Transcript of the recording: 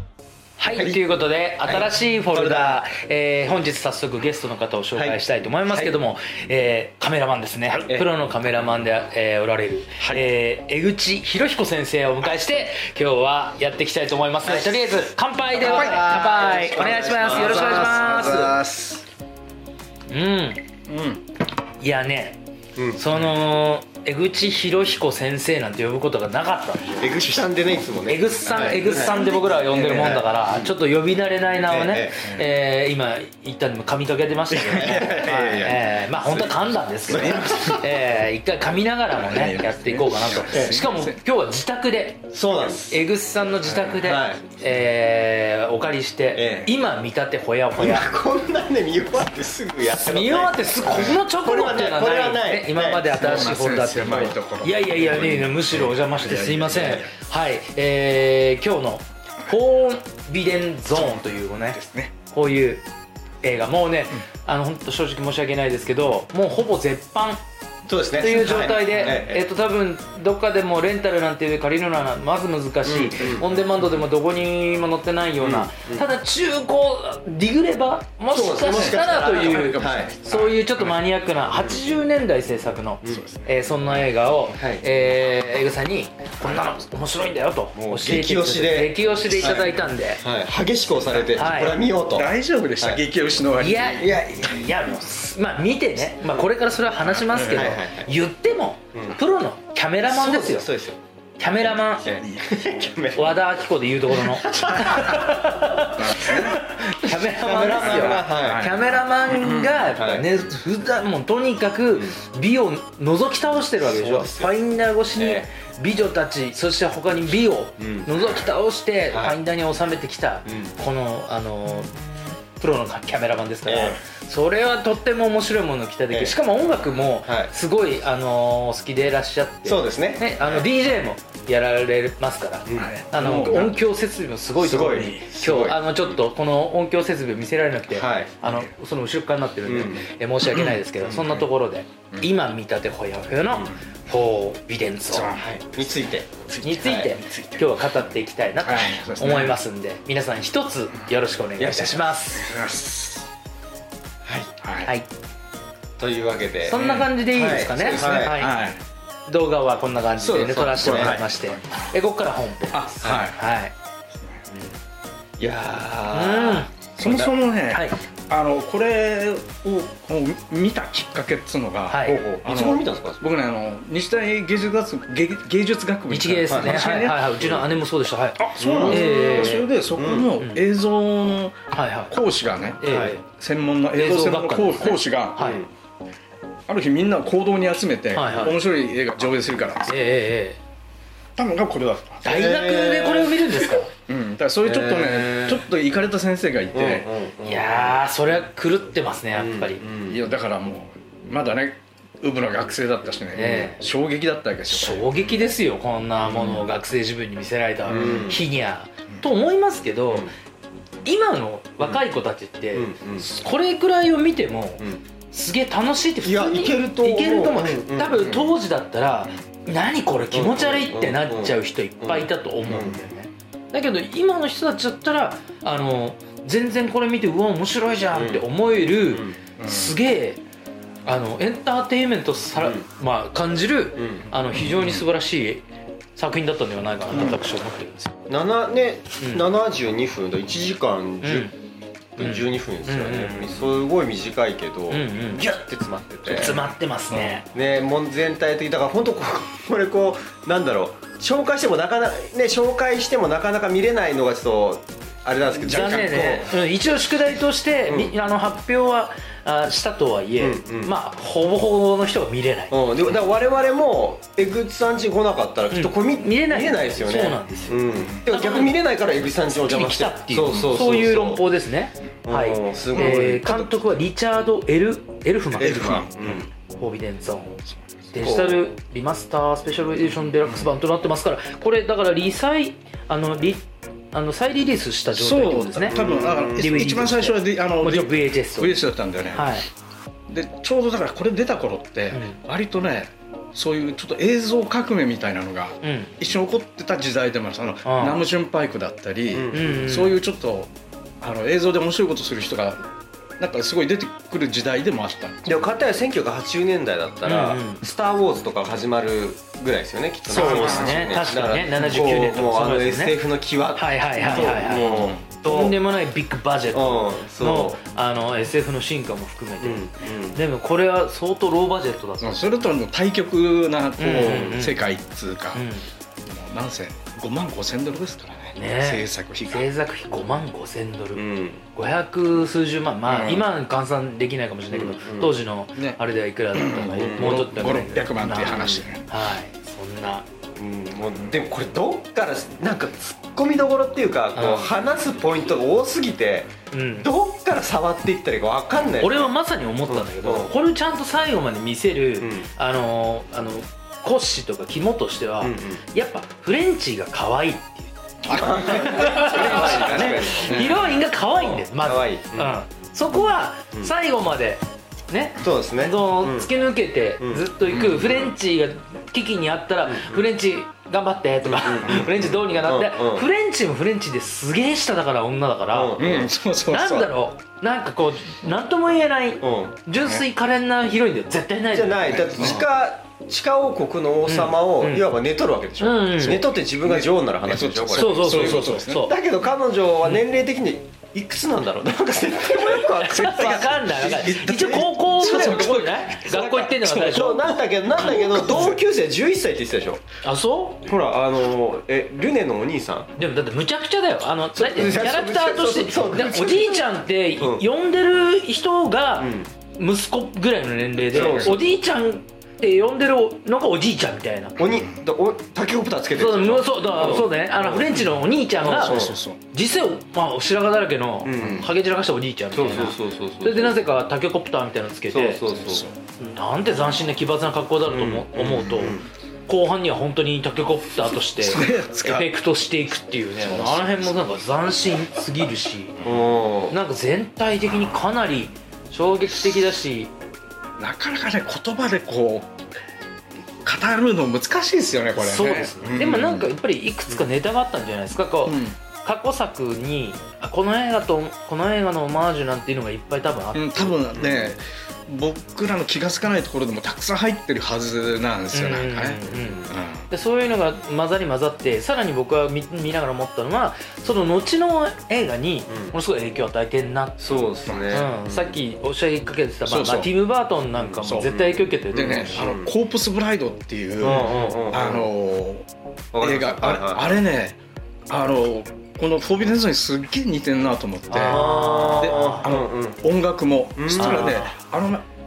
はい、はいということで新しいフォルダー、えー本日早速ゲストの方を紹介したいと思いますけども、えーカメラマンですね、はいプロのカメラマンで、えーおられる、はいえー江口博彦先生をお迎えして今日はやっていきたいと思いますので、とりあえず乾杯で乾乾杯杯お願いしますよろしくお願いしまますすううんんいやね、うんその江口博彦先生なんて呼ぶことがなかったんですよエグシさんでねいつもねエグスさん、はいエグスさんで僕らは呼んでるもんだから、ちょっと呼び慣れない名をね、ええー今言ったにも噛みかけてましたけども、はいいやいやえーまあ本当は噛んだんですけどね、えー一回噛みながらもねやっていこうかなえと。えしかも今日は自宅で。そうなんですエグスさんの自宅で、はいえーお借りして、ええ今見たてほやほやこんなね見終わってすぐやったことない見終わってすぐこの直後っていうのはこれなはいないね今まで新しいフォルダっていうのはそうなんですよ狭いところいやいやいやねえねえむしろお邪魔してすいませんいやいやいはいえー今日の「ホーンビデンゾーン」というねですねこういう映画もうねあの本当正直申し訳ないですけどもうほぼ絶版そうですねという状態で、はいえっと多分どっかでもレンタルなんて借りるのはまず難しい、うんうんオンデマンドでもどこにも載ってないような、うんうんただ中古ディグレばもしそうですねかしたらともいしうかしたらはいそういうちょっとマニアックな80年代制作の、えーそんな映画を、はいえーエグさんにこんなの面白いんだよともう教えていただいて激推しで激推しでいただいたんで、はい激しく押されてこはいれは見ようと大丈夫でした、はい激推しの割い、にやいやいやもうまあ見てね、まあ、これからそれは話しますけど、はいはいはい言ってもうんプロのキャメラマンですよそうですよキャメラマンえ えキャメ和田アキ子で言うところのキャメラマンですよはいキャメラマンがね、普段もうとにかく美を覗き倒してるわけでしょそうですフよァインダー越しにえ美女たちそして他に美をうん覗き倒してフはいァインダーに収めてきたうんこのあのプロのキャメラマンですからえそれはとっても面白いものを期待できえるえしかも音楽もはいすごいあのお好きでいらっしゃってそうですねねあの DJ もやられますからうんあの音響設備もすごいところにすご今いすごい日あのちょっとこの音響設備見せられなくて、はいあのその後ろっ側になってるんで、うんえ申し訳ないですけど、そんなところで、今見立てほやほやの「フォービデンゾーンはいについて」について、はいについて今日は語っていきたいなとはいそうですね思いますんで,、皆さん一つよろしくお願いいたします。はいはい、はい、というわけでそんな感じでいいですかね。はいそうですねはいはい動画はこんな感じでそうねです撮らせてもらいまして、はいえここから本編。あはいはい。いやーうそもそもね、はいあのこれをこう見たきっかけっつうのが、はいほうほうあのいつ頃見たんですか僕ねあの日大芸術学部芸芸術学部ん。日芸ですね。はいはいはいはい。うちの姉もそうでした。はい。あそうなんですねええそれでそこのん映像のはいはい。講師がね、ええはい専門の映像専門の講講師が、はい。ある日みんなを講堂に集めて、はいはい面白い映画上映するからええええええ。多分がこれだった大学でこれを見るんです か、うん、だからそういうちょっとね、へーちょっと行かれた先生がいて、うんうんいやーそれは狂ってますねやっぱり、うんいやだからもうまだねウブの学生だったしね、ええ衝撃だったわけですよ衝撃ですよこんなものを学生自分に見せられたうん日にゃ、と思いますけど、うん今の若い子たちって、うんうんこれくらいを見ても、うんすげえ楽しいって普通にいやいけると思いうけると思う、うんうんうん多分当時だったら、何これ気持ち悪いってなっちゃう人いっぱいいたと思うんだよね、だけど今の人たちだったらあの全然これ見てうわ面白いじゃんって思える、うんすげえあのエンターテインメントさら、うんまあ、感じる、うんあの非常に素晴らしい作品だったんではないかなと私は思ってるんですよ、 7ね、うん72分と1時間10分、うん12分ですよね、うんうんすごい短いけど、んうんギュッて詰まってて詰まってますね、ねもう全体的だから本当こ うこれこうなんだろう紹介してもなかなかね紹介してもなかなか見れないのがちょっとあれなんですけど残念ねこ、うん一応宿題として、みうあの発表はあしたとはいえ、うんうんまあほぼほぼの人が見れない、ううん、でだから我々も江口さん家来なかったらきっとこれ見,、見れない見れないですよねそうなんですよ、うん、でも逆に見れないから江口さん家お邪魔来してたっていうそうそうそういう論法ですね、うんはい、すごいえー監督はリチャード・エル・エルフマンエルフマン、ホビデンゾーンデジタルリマスタースペシャルエディションデラックス版となってますからこれだからリサイあのリあの再リリースした状態ってことですね多分だから、 DVD 一番最初はであのもちろん V- VHS を VHS だったんだよね、はいでちょうどだからこれ出た頃って、割とねそういうちょっと映像革命みたいなのがうん一瞬起こってた時代でもあるんですあああのナムジュンパイクだったり、うんうんそういうちょっとあの映像で面白いことする人がなんかすごい出てくる時代でもあったんですでも片や1980年代だったらうんうん「スター・ウォーズ」とか始まるぐらいですよねきっとそうですね70確かにねだら79年とかこうもうあそうのですね SF の際はいはいはいはいはいもうとんでももないビッグバジェットうんのそあの SF の進化も含めううて、んうんでもこれは相当ローバジェットだと、うんそれとの対極なこう、うんうんうん世界っつうか、うんもうなんせ5万5千ドルですからねね制作費が制作費5万5千ドル、うん500数十万まあ、うん今換算できないかもしれないけど、うんうん当時のねあれではいくらだったのか、うんもうちょっと5 600万っていう話でねはいそんなうんもうでもこれどっからなんかツッコミどころっていうかうこんう話すポイントが多すぎてうんどっから触っていったらいいか分かんない俺はまさに思ったんだけど、うんこれをちゃんと最後まで見せる、うんあのあの骨子とか肝としては、うんうんやっぱフレンチが可愛いっていう確かにヒロインが可愛いんですまず可愛いうんうんそこはうん最後までねそうですねどううん突き抜けてうんずっと行くフレンチが危機にあったらフレンチ頑張ってとかうんうんフレンチどうにかなってうんうんフレンチもフレンチですげえ下だから女だからうんうんそうそうそうなんだろうなんかこうなんとも言えないうん純粋可憐なヒロインでは絶対ないじゃいないだって地下地下王国の王様をうんいわば寝取るわけでしょ、うんうん寝取って自分が女王になる話でしょこれそうそうそうそそううそそうそう うだけど彼女は年齢的にいくつなんだろうなんか設定もよくわかんないわかんないわかんない一応高校ぐらいのところにない学校行ってんのが最初そうなんだけどなんだけど同級生11歳って言ってたでしょあそうほらあのえルネのお兄さんでもだってむちゃくちゃだよあのだってキそうャラクターとしてそうそうだっておじいちゃんってうん呼んでる人がん息子ぐらいの年齢でそうそうおじいちゃんって呼んでるのがおじいちゃんみたいなおにだおタケコプターつけてそうでしだょそうだんそうだねあのフレンチのお兄ちゃんがそうそうそう実際まあ白髪だらけのんハゲ散らかしたおじいちゃんみたそいうなそうそうそうそれでなぜかタケコプターみたいなのつけそうてそうそうなんて斬新な奇抜な格好だろうと思うん思うと後半には本当にタケコプターとしてエフそういうやつかェクトしていくっていうねあの辺もなんか斬新すぎるしおーなんか全体的にかなり衝撃的だしなかなかね言葉でこう語るの難しいですよねこれねそうですねでもなんかやっぱりいくつかネタがあったんじゃないですかこううん過去作にあこの映画とこの映画のオマージュなんていうのがいっぱい多分あってうん、多分ね僕らの気が付かないところでもたくさん入ってるはずなんですよなんかねうんうんうんでそういうのが混ざり混ざってさらに僕は見見ながら思ったのはその後の映画にうんものすごい影響を与えてんなってそうですね、うんさっきおっしゃいかけてた、まあそうそうまあティム・バートンなんかも絶対影響受けてるうんとで思ねうしあうんの「コープス・ブライド」っていう、あのわかり映ま画したあはいれはいあれねあのこの「フォービデンズにすっげえ似てんなと思ってあーであのうんうん音楽もうんそしたらねあのね